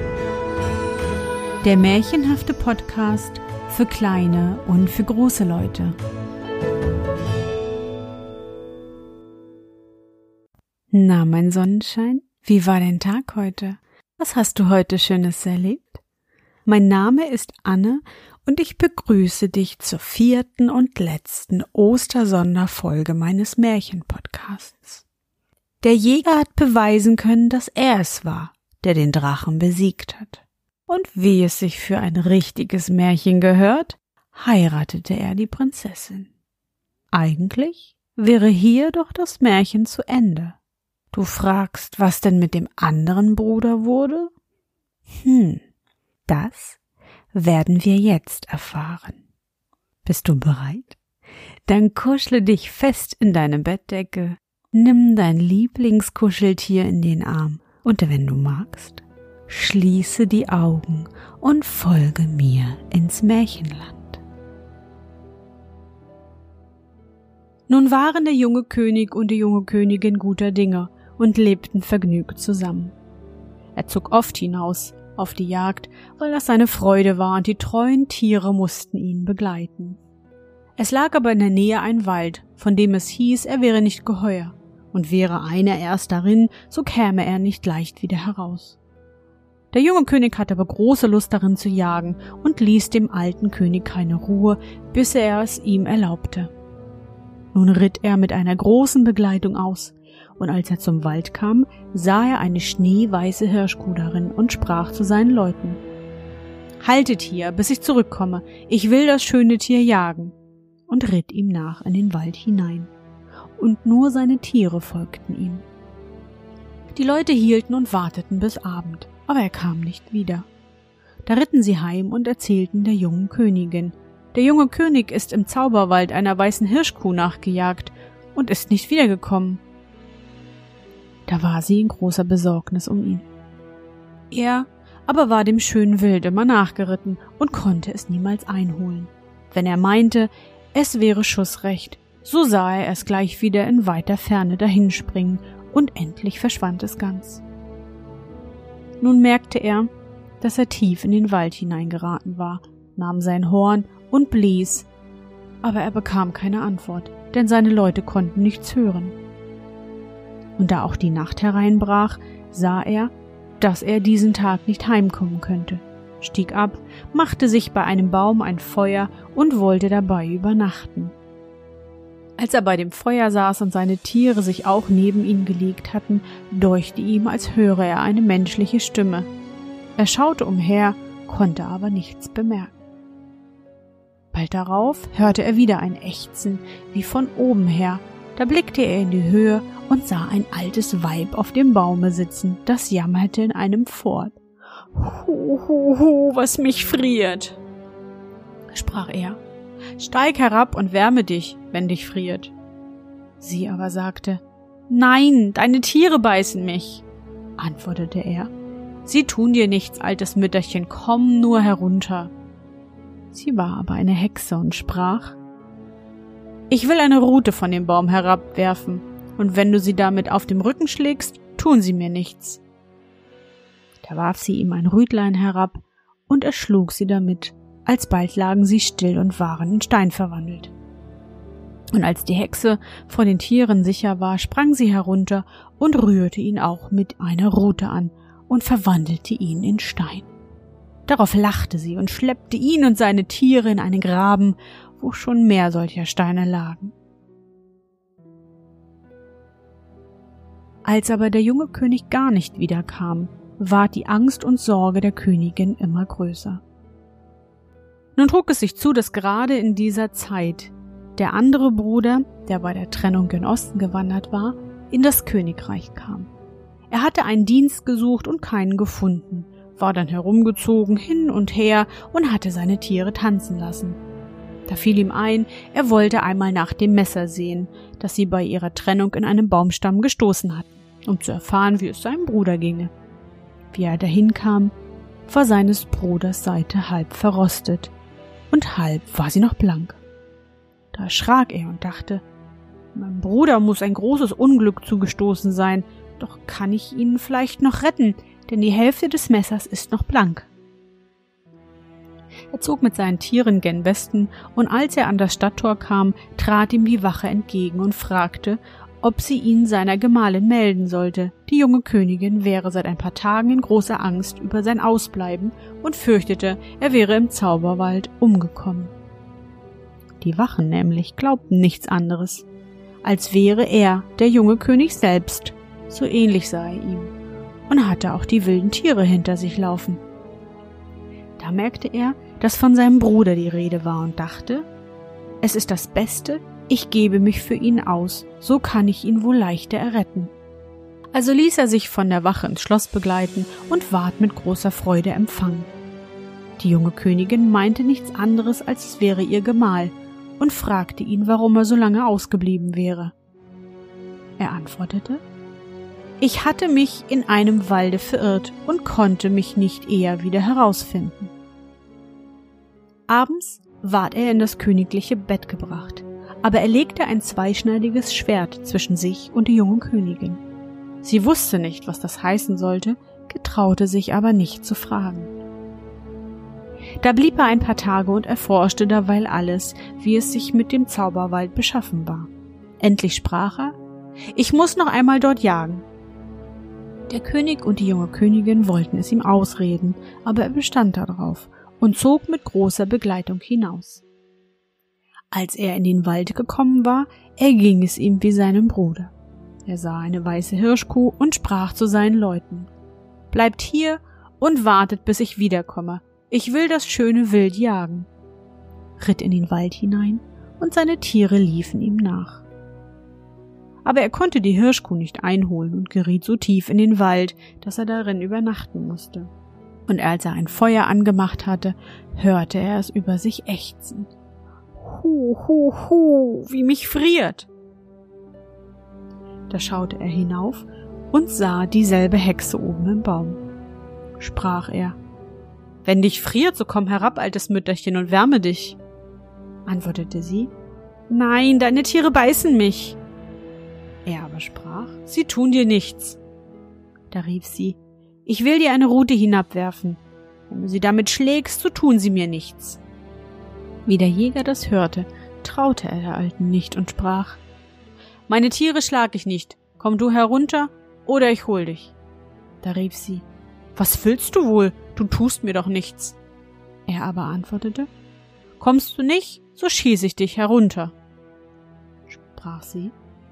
Der märchenhafte Podcast für kleine und für große Leute. Na, mein Sonnenschein, wie war dein Tag heute? Was hast du heute Schönes erlebt? Mein Name ist Anne und ich begrüße dich zur vierten und letzten Ostersonderfolge meines Märchenpodcasts. Der Jäger hat beweisen können, dass er es war, der den Drachen besiegt hat. Und wie es sich für ein richtiges Märchen gehört, heiratete er die Prinzessin. Eigentlich wäre hier doch das Märchen zu Ende. Du fragst, was denn mit dem anderen Bruder wurde? Hm, das werden wir jetzt erfahren. Bist du bereit? Dann kuschle dich fest in deine Bettdecke, Nimm dein Lieblingskuscheltier in den Arm und wenn du magst, schließe die Augen und folge mir ins Märchenland. Nun waren der junge König und die junge Königin guter Dinge und lebten vergnügt zusammen. Er zog oft hinaus auf die Jagd, weil das seine Freude war und die treuen Tiere mussten ihn begleiten. Es lag aber in der Nähe ein Wald, von dem es hieß, er wäre nicht geheuer und wäre einer erst darin, so käme er nicht leicht wieder heraus. Der junge König hatte aber große Lust darin zu jagen und ließ dem alten König keine Ruhe, bis er es ihm erlaubte. Nun ritt er mit einer großen Begleitung aus, und als er zum Wald kam, sah er eine schneeweiße Hirschkuh darin und sprach zu seinen Leuten Haltet hier, bis ich zurückkomme, ich will das schöne Tier jagen, und ritt ihm nach in den Wald hinein und nur seine Tiere folgten ihm. Die Leute hielten und warteten bis Abend, aber er kam nicht wieder. Da ritten sie heim und erzählten der jungen Königin. Der junge König ist im Zauberwald einer weißen Hirschkuh nachgejagt und ist nicht wiedergekommen. Da war sie in großer Besorgnis um ihn. Er aber war dem schönen Wild immer nachgeritten und konnte es niemals einholen. Wenn er meinte, es wäre Schussrecht, so sah er es gleich wieder in weiter Ferne dahinspringen, und endlich verschwand es ganz. Nun merkte er, dass er tief in den Wald hineingeraten war, nahm sein Horn und blies, aber er bekam keine Antwort, denn seine Leute konnten nichts hören. Und da auch die Nacht hereinbrach, sah er, dass er diesen Tag nicht heimkommen könnte, stieg ab, machte sich bei einem Baum ein Feuer und wollte dabei übernachten. Als er bei dem Feuer saß und seine Tiere sich auch neben ihn gelegt hatten, deuchte ihm, als höre er eine menschliche Stimme. Er schaute umher, konnte aber nichts bemerken. Bald darauf hörte er wieder ein Ächzen, wie von oben her. Da blickte er in die Höhe und sah ein altes Weib auf dem Baume sitzen, das jammerte in einem fort. Hu, hu, hu, was mich friert, sprach er Steig herab und wärme dich, wenn dich friert. Sie aber sagte, Nein, deine Tiere beißen mich, antwortete er. Sie tun dir nichts, altes Mütterchen, komm nur herunter. Sie war aber eine Hexe und sprach, Ich will eine Rute von dem Baum herabwerfen, und wenn du sie damit auf dem Rücken schlägst, tun sie mir nichts. Da warf sie ihm ein Rütlein herab, und er schlug sie damit alsbald lagen sie still und waren in Stein verwandelt. Und als die Hexe vor den Tieren sicher war, sprang sie herunter und rührte ihn auch mit einer Rute an und verwandelte ihn in Stein. Darauf lachte sie und schleppte ihn und seine Tiere in einen Graben, wo schon mehr solcher Steine lagen. Als aber der junge König gar nicht wiederkam, ward die Angst und Sorge der Königin immer größer. Nun trug es sich zu, dass gerade in dieser Zeit der andere Bruder, der bei der Trennung gen Osten gewandert war, in das Königreich kam. Er hatte einen Dienst gesucht und keinen gefunden, war dann herumgezogen hin und her und hatte seine Tiere tanzen lassen. Da fiel ihm ein, er wollte einmal nach dem Messer sehen, das sie bei ihrer Trennung in einem Baumstamm gestoßen hatten, um zu erfahren, wie es seinem Bruder ginge. Wie er dahin kam, war seines Bruders Seite halb verrostet, und halb war sie noch blank. Da erschrak er und dachte, meinem Bruder muss ein großes Unglück zugestoßen sein, Doch kann ich ihn vielleicht noch retten, denn die Hälfte des Messers ist noch blank. Er zog mit seinen Tieren gen Westen, und als er an das Stadttor kam, trat ihm die Wache entgegen und fragte, ob sie ihn seiner Gemahlin melden sollte. Die junge Königin wäre seit ein paar Tagen in großer Angst über sein Ausbleiben und fürchtete, er wäre im Zauberwald umgekommen. Die Wachen nämlich glaubten nichts anderes, als wäre er der junge König selbst, so ähnlich sah er ihm, und hatte auch die wilden Tiere hinter sich laufen. Da merkte er, dass von seinem Bruder die Rede war und dachte, es ist das Beste, ich gebe mich für ihn aus, so kann ich ihn wohl leichter erretten. Also ließ er sich von der Wache ins Schloss begleiten und ward mit großer Freude empfangen. Die junge Königin meinte nichts anderes, als es wäre ihr Gemahl, und fragte ihn, warum er so lange ausgeblieben wäre. Er antwortete Ich hatte mich in einem Walde verirrt und konnte mich nicht eher wieder herausfinden. Abends ward er in das königliche Bett gebracht aber er legte ein zweischneidiges Schwert zwischen sich und die junge Königin. Sie wusste nicht, was das heißen sollte, getraute sich aber nicht zu fragen. Da blieb er ein paar Tage und erforschte derweil alles, wie es sich mit dem Zauberwald beschaffen war. Endlich sprach er Ich muss noch einmal dort jagen. Der König und die junge Königin wollten es ihm ausreden, aber er bestand darauf und zog mit großer Begleitung hinaus. Als er in den Wald gekommen war, erging es ihm wie seinem Bruder. Er sah eine weiße Hirschkuh und sprach zu seinen Leuten Bleibt hier und wartet, bis ich wiederkomme. Ich will das schöne Wild jagen. Ritt in den Wald hinein, und seine Tiere liefen ihm nach. Aber er konnte die Hirschkuh nicht einholen und geriet so tief in den Wald, dass er darin übernachten musste. Und als er ein Feuer angemacht hatte, hörte er es über sich ächzen. Hu, hu, hu, wie mich friert. Da schaute er hinauf und sah dieselbe Hexe oben im Baum. Sprach er, Wenn dich friert, so komm herab, altes Mütterchen, und wärme dich. Antwortete sie, Nein, deine Tiere beißen mich. Er aber sprach, Sie tun dir nichts. Da rief sie, Ich will dir eine Rute hinabwerfen. Wenn du sie damit schlägst, so tun sie mir nichts. Wie der Jäger das hörte, traute er der Alten nicht und sprach Meine Tiere schlag ich nicht, komm du herunter, oder ich hol dich. Da rief sie Was willst du wohl? Du tust mir doch nichts. Er aber antwortete Kommst du nicht, so schieß ich dich herunter. Sprach sie